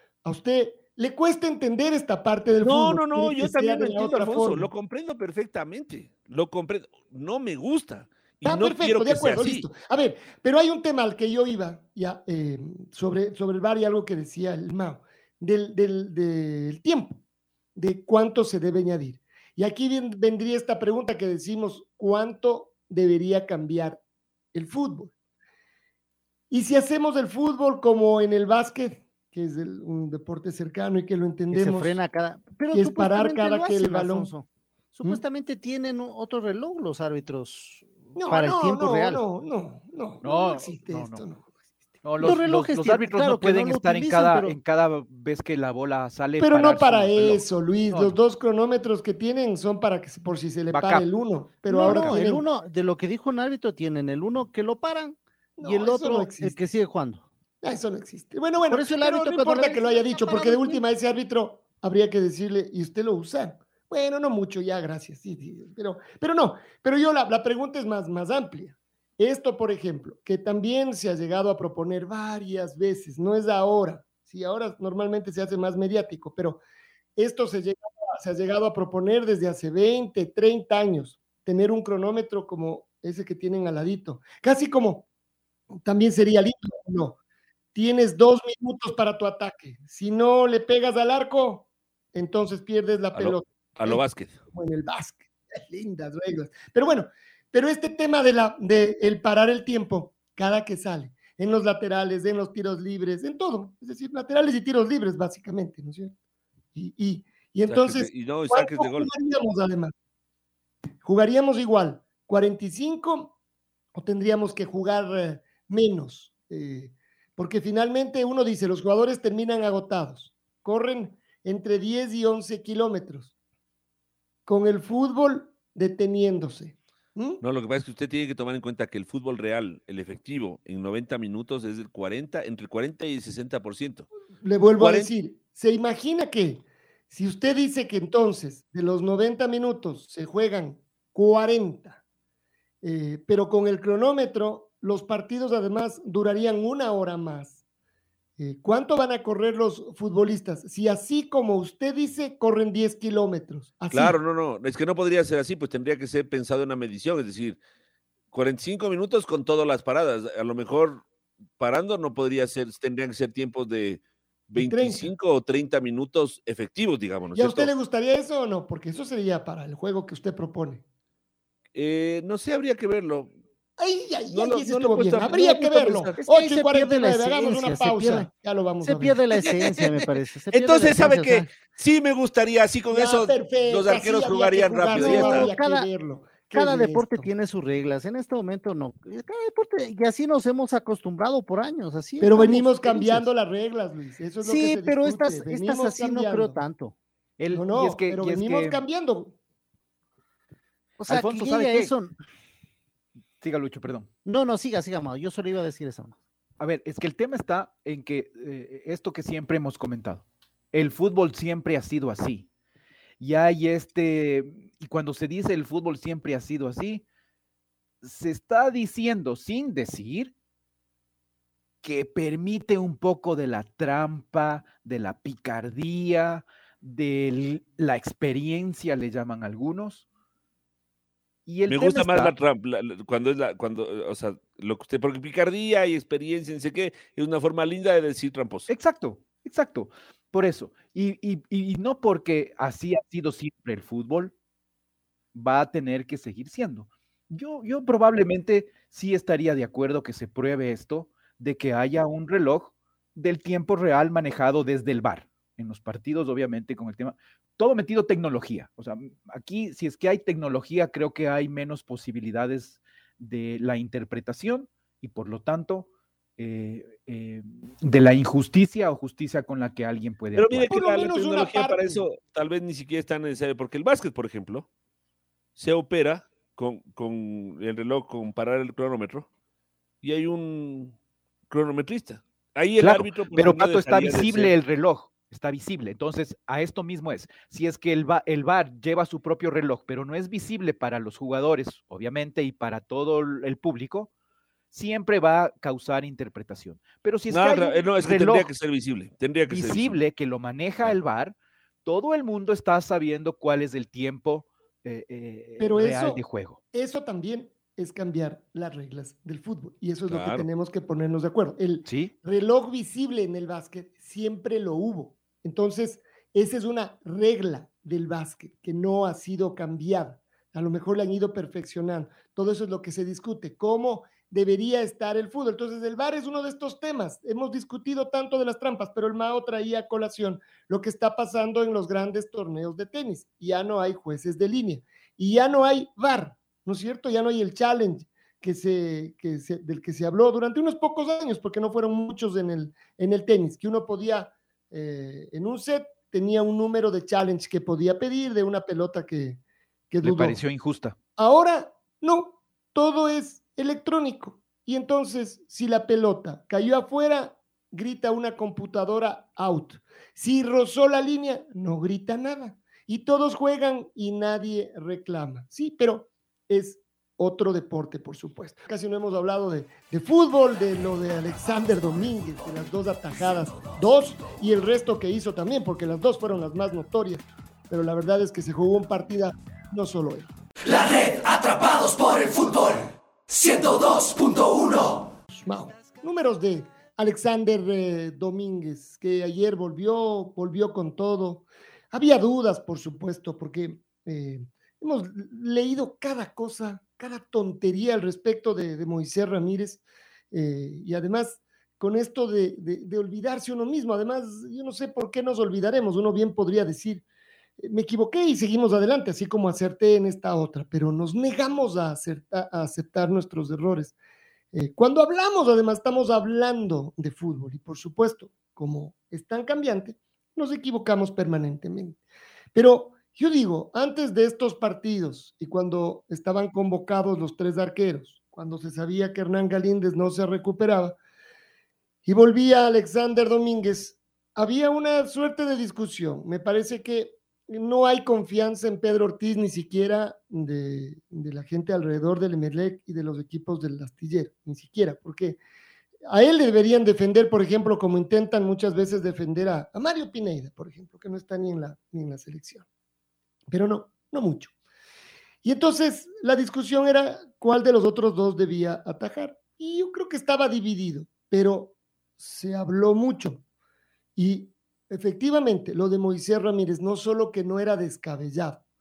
A usted le cuesta entender esta parte del No, fútbol. no, no, que yo también lo entiendo, Alfonso, forma. lo comprendo perfectamente, lo comprendo. No me gusta Ah, no perfecto, quiero de acuerdo, listo. A ver, pero hay un tema al que yo iba ya eh, sobre, sobre el VAR y algo que decía el Mao, del, del, del tiempo, de cuánto se debe añadir. Y aquí vendría esta pregunta que decimos, ¿cuánto debería cambiar el fútbol? Y si hacemos el fútbol como en el básquet, que es el- un deporte cercano y que lo que se entendemos, frena cada. Pero que es parar cada que el balón- Alfonso. Supuestamente tienen otro reloj los árbitros no, para no, el tiempo no, real. no, no, no, no, No, existe esto, no. No. No, Los los, los- relojes los tienen- árbitros claro no no pueden lo estar en utilizan, cada, pero- en cada vez que la bola sale. Pero no para eso, Luis. No, Los no. dos cronómetros que tienen son para que por si se le para el uno. Pero No, ahora no, el tienen- uno, de lo que dijo un árbitro, tienen el uno que lo paran No, y el otro no el que sigue jugando. Ah, Eso no existe. Bueno, bueno, Por eso el pero árbitro no cuando importa que lo haya "Está dicho, porque de el última ese árbitro habría que decirle, y usted lo usa. Bueno, no mucho, ya, gracias. Sí, sí, pero, pero no, pero yo la, la pregunta es más, más amplia. Esto, por ejemplo, que también se ha llegado a proponer varias veces, no es ahora, sí, ahora normalmente se hace más mediático, pero esto se, llega- se ha llegado a proponer desde hace 20, 30 años, tener un cronómetro como ese que tienen al ladito, casi como, también sería lindo, ¿no? Tienes dos minutos para tu ataque. Si no le pegas al arco, entonces pierdes la A lo- pelota A lo básquet. como en el básquet. Lindas reglas. Pero bueno, pero este tema de, la, de el parar el tiempo cada que sale, en los laterales, en los tiros libres, en todo, es decir, laterales y tiros libres, básicamente, ¿no es cierto? Y, y, y entonces, y no, y ¿cuánto saques de gol. jugaríamos además? ¿Jugaríamos igual 45 o tendríamos que jugar eh, menos? Eh, porque finalmente uno dice, los jugadores terminan agotados, corren entre 10 y 11 kilómetros, con el fútbol deteniéndose. ¿Mm? No, lo que pasa es que usted tiene que tomar en cuenta que el fútbol real, el efectivo, en 90 minutos es del 40, entre el 40 y el 60%. Le vuelvo 40. a decir, se imagina que si usted dice que entonces de los 90 minutos se juegan 40, eh, pero con el cronómetro los partidos además durarían una hora más. Eh, ¿Cuánto van a correr los futbolistas? Si así como usted dice, corren 10 kilómetros. así. Claro, no, no, es que no podría ser así, pues tendría que ser pensado en una medición, es decir, 45 minutos con todas las paradas. A lo mejor parando no podría ser, tendrían que ser tiempos de De 30. 25 o 30 minutos efectivos, digamos. ¿no es ¿Y a usted le gustaría eso o no? Porque eso sería para el juego que usted propone. Eh, no sé, habría que verlo. Ay, ay, No ay, lo- ese no lo he estuvo bien. puesto- no Habría que verlo. pensar. Es que ahí 8 y se pierde la 49, hagamos una pausa. pierde- ya lo vamos Se a ver. pierde la esencia, me parece. Entonces, ¿sabe qué? sea, Sí me gustaría, así con Ya, eso perfecto, los arqueros que jugarían jugar, rápido. no, ya está. había que Cada- verlo. ¿Qué Cada es deporte esto? tiene sus reglas. En este momento no. Cada deporte, y así nos hemos acostumbrado por años. Así Pero venimos cambiando las reglas, Luis. Eso es lo que Sí, se pero estas, estas así no creo tanto. El- No, y no, es que- pero venimos que- cambiando. O sea, Alfonso, que ¿sabe qué? eso. Siga, Lucho, perdón. No, no, siga, siga, Mao. Yo solo iba a decir eso. A ver, es que el tema está en que eh, esto que siempre hemos comentado, el fútbol siempre ha sido así. Y hay este, y cuando se dice el fútbol siempre ha sido así, se está diciendo sin decir que permite un poco de la trampa, de la picardía, de la experiencia, le llaman algunos. Y el Me gusta más está- la trampa, la- la- cuando es la, cuando, o sea, lo que usted, porque picardía y experiencia, no sé qué, es una forma linda de decir tramposo. Exacto, exacto. Por eso. Y, y- y no porque así ha sido siempre el fútbol, va a tener que seguir siendo. Yo, yo probablemente sí estaría de acuerdo que se pruebe esto, de que haya un reloj del tiempo real manejado desde el bar. En los partidos, obviamente, con el tema, todo metido tecnología. O sea, aquí, si es que hay tecnología, creo que hay menos posibilidades de la interpretación y por lo tanto, eh, eh, de la injusticia o justicia con la que alguien puede Pero mire que Por lo menos una tecnología para eso tal vez ni siquiera es tan necesaria, porque el básquet, por ejemplo, se opera con, con el reloj, con parar el cronómetro, y hay un cronometrista. Ahí el Claro, árbitro. Pero Pato está visible el reloj. Está visible. Entonces, a esto mismo es, si es que el, va, el VAR lleva su propio reloj, pero no es visible para los jugadores, obviamente, y para todo el público, siempre va a causar interpretación. Pero si es No, que, hay no, un eh, no, es que reloj tendría que ser visible. Tendría que ser visible. visible que lo maneja el VAR, todo el mundo está sabiendo cuál es el tiempo eh, eh, Pero real eso- de juego. Eso también es cambiar las reglas del fútbol. Y eso es lo que tenemos que ponernos de acuerdo. El ¿Sí? reloj visible en el básquet siempre lo hubo. Entonces, esa es una regla del básquet que no ha sido cambiada. A lo mejor la han ido perfeccionando. Todo eso es lo que se discute. ¿Cómo debería estar el fútbol? Entonces, el VAR es uno de estos temas. Hemos discutido tanto de las trampas, pero el Mao traía a colación lo que está pasando en los grandes torneos de tenis. Ya no hay jueces de línea y ya no hay VAR, ¿no es cierto? Ya no hay el challenge que se, que del que se habló durante unos pocos años, porque no fueron muchos en el, en el tenis, que uno podía, eh, en un set, tenía un número de challenge que podía pedir de una pelota que, que Le pareció injusta. Ahora no, todo es electrónico. Y entonces, si la pelota cayó afuera, grita una computadora out. Si rozó la línea, no grita nada. Y todos juegan y nadie reclama. Sí, pero es otro deporte, por supuesto. Casi no hemos hablado de, de fútbol, de lo de Alexander Domínguez, de las dos atajadas, dos, y el resto que hizo también, porque las dos fueron las más notorias. Pero la verdad es que se jugó un partida, no solo él. La red Atrapados por el Fútbol 102.1 Mao. Números de Alexander eh, Domínguez, que ayer volvió, volvió con todo. Había dudas, por supuesto, porque eh, hemos leído cada cosa, cada tontería al respecto de, Moisés Ramírez. eh, y además, con esto de, olvidarse uno mismo, además, yo no sé por qué nos olvidaremos. Uno bien podría decir, eh, me equivoqué y seguimos adelante, así como acerté en esta otra, pero nos negamos a aceptar nuestros errores. Eh, cuando hablamos, además, estamos hablando de fútbol y por supuesto, como es tan cambiante, nos equivocamos permanentemente. Pero yo digo, antes de estos partidos y cuando estaban convocados los tres arqueros, cuando se sabía que Hernán Galíndez no se recuperaba y volvía Alexander Domínguez, había una suerte de discusión. Me parece que no hay confianza en Pedro Ortiz ni siquiera de, la gente alrededor del Emelec y de los equipos del astillero, ni siquiera, porque a él le deberían defender, por ejemplo, como intentan muchas veces defender a, Mario Pineda, por ejemplo, que no está ni en la selección. Pero no, no mucho. Y entonces la discusión era cuál de los otros dos debía atajar. Y yo creo que estaba dividido, pero se habló mucho. Y efectivamente, lo de Moisés Ramírez no solo que no era descabellado,